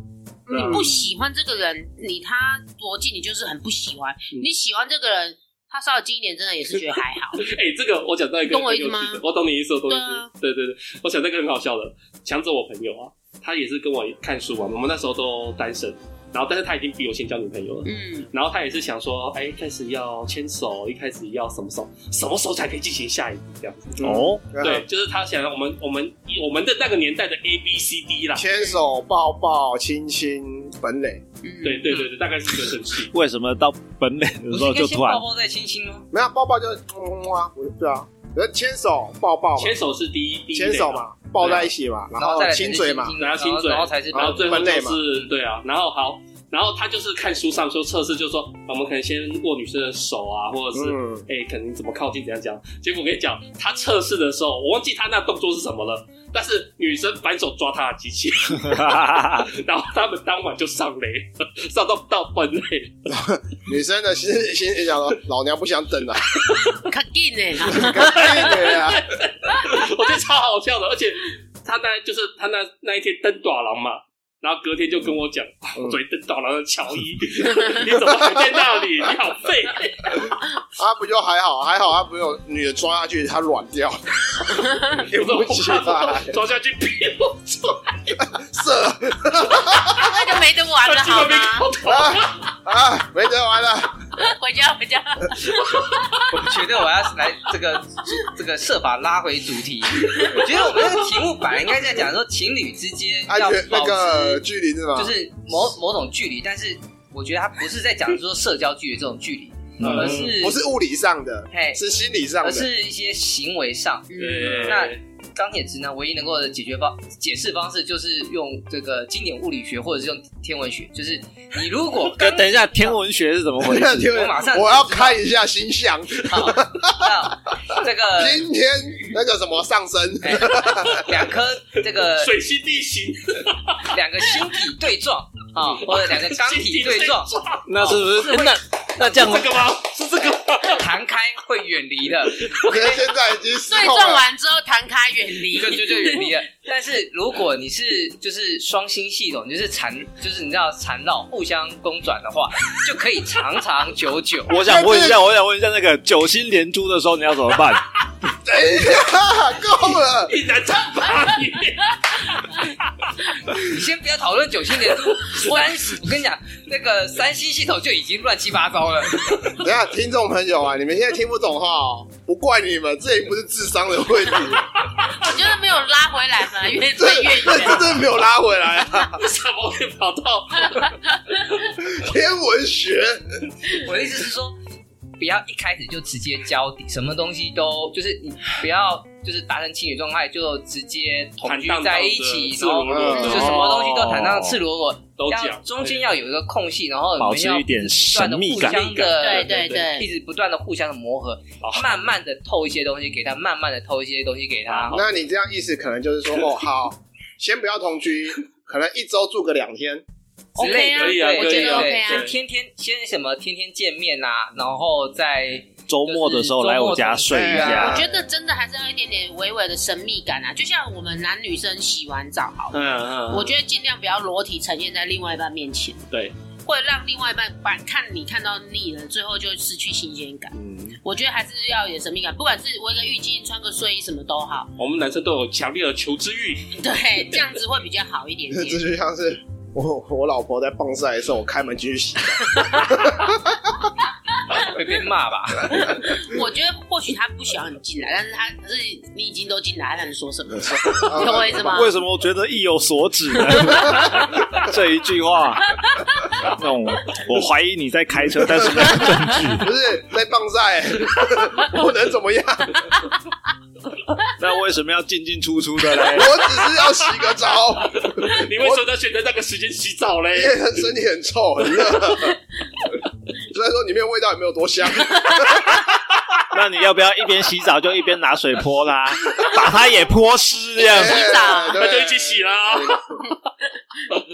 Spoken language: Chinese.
对你啊不喜欢这个人，你他多近，你就是很不喜欢；嗯你喜欢这个人，他稍微近一点，真的也是觉得还 好。哎、这个我讲到一个懂我很意有思趣吗的，我懂你意思，我懂你意思。对啊对对对，我想到一个很好笑的，强者我朋友啊，他也是跟我看书啊嘛，我们那时候都单身，然后但是他已经比我先交女朋友了。嗯，然后他也是想说，哎，一开始要牵手，一开始要什么手，什么时候才可以进行下一步这样子？哦，嗯对，就是他想我们我们我们的那个年代的 A B C D 啦。牵手、抱抱、亲亲，本垒嗯对对对对，大概是这个顺序。为什么到本垒的不时是候应该就先突然抱抱再亲亲吗？没嗯有抱抱就么么啊，不是对啊，可是牵手、抱抱嘛、牵手是第一第一类牵手嘛，嘛，抱在一起嘛，然然后再来才亲是嘴嘛，金然后亲嘴，然后才是然后最后分就类嘛是对啊，然后好，然后他就是看书上说测试，就说我们可能先握女生的手啊，或者是嗯，哎、可能怎么靠近怎样讲。结果我跟你讲，他测试的时候，我忘记他那动作是什么了，但是女生反手抓他的机器， 然后他们当晚就上雷，上到到分类， 女生的心心里想说，老娘不想等啊 了，卡紧呢，对啊，我觉得超好笑的。而且他那就是他那那一天登短廊嘛。然后隔天就跟我讲，啊嗯 我昨天登短廊的乔伊， 你怎么还在那里？你好废！啊不就还好，还好他不用女的抓下去，他软掉， 我也不说我起怕来我，抓下去屁股出来，射那就没得玩了 他好居然没吗？搞头。啊啊，没得玩了， 回家回家， 我觉得我要来这个这个设法拉回主题。我觉得我们这个题目本来应该在讲说情侣之间安要全啊那保持个距离是吗？就是某某种距离，但是我觉得他不是在讲说社交距离这种距离，嗯而是不是物理上的，嘿，是心理上而 的，是一些行为上。对，那钢铁直男唯一能够的解决方解释方式，就是用这个经典物理学或者是用天文学。就是你如果刚等一下，天文学是怎么回 事？天我马上呃我要看一下星象，好，那 这个今天那个什么上 升，哎两颗这个水星逆行，两个星体对 撞啊，或者两个钢体对撞，哦那是不是？那那这样哦这个吗？是这个吗？弹开会远 离的，可能现在已经失对控撞了。完之后弹开远离，就就就远离了。 但是如果你是就是双星系统，就是缠，就是你知道缠绕互相公转的话，就可以长长久久。 我想问一下，我想问一下，那个九星连珠的时候你要怎么办？等一下，哎够了，一男长八女，你先不要讨论九星连珠，三十，我跟你讲，那个三星系统就已经乱七八糟了。等一下听众朋友啊，你们现在听不懂的话哦，不怪你们，这也不是智商的问题，我觉得没有拉回来，反而 越这推越这这远。真的没有拉回来啊！为什么会跑到？天文学，我的意思是说，不要一开始就直接交底，什么东西都就是你不要就是达成情侣状态就直接同居在一起，是然后嗯就什么东西都谈到赤裸裸，都要讲，中间要有一个空隙，然后保你持们要一点不断神的秘互感。相对的。对一对，直不断的互相的磨合，哎哦慢慢的透一些东西给他，慢慢的透一些东西给他。那你这样意思可能就是说，哦，好，先不要同居，可能一周住个两天，之 OK 类啊，可以啊我觉对得对 OK 对，就啊。天天先什么天天见面啊，然后再周末的时候来我家睡一对我下啊，觉得真的还哎是要一点点微微的神秘感啊，就像我们男女生洗完澡好了，嗯嗯，我觉得尽量不要裸体呈现在另外一半面前，对，会让另外一半把看你看到腻了，最后就失去新鲜感。嗯，我觉得还是要有神秘感，不管是围个浴巾、穿个睡衣什么都好，我们男生都有强烈的求知欲，对，这样子会比较好一点这点。就像是我我老婆在棒晒的时候，我开门进去洗，会被骂吧。我觉得或许他不喜欢你进来，但是他可是你已经都进来，他能说什 么？懂懂我意思吗？为什么我觉得意有所指呢？这一句话，那种我怀疑你在开车，但是没有证据，不是在棒晒，我能怎么样？那为什么要进进出出 的嘞？我只是要洗个澡，你为什么要选择那个时间洗澡嘞因？为身体很臭，很热。虽然说里面味道也没有多香，那你要不要一边洗澡就一边拿水泼啦，把它也泼 湿这样？洗澡哎对那就一起洗啦。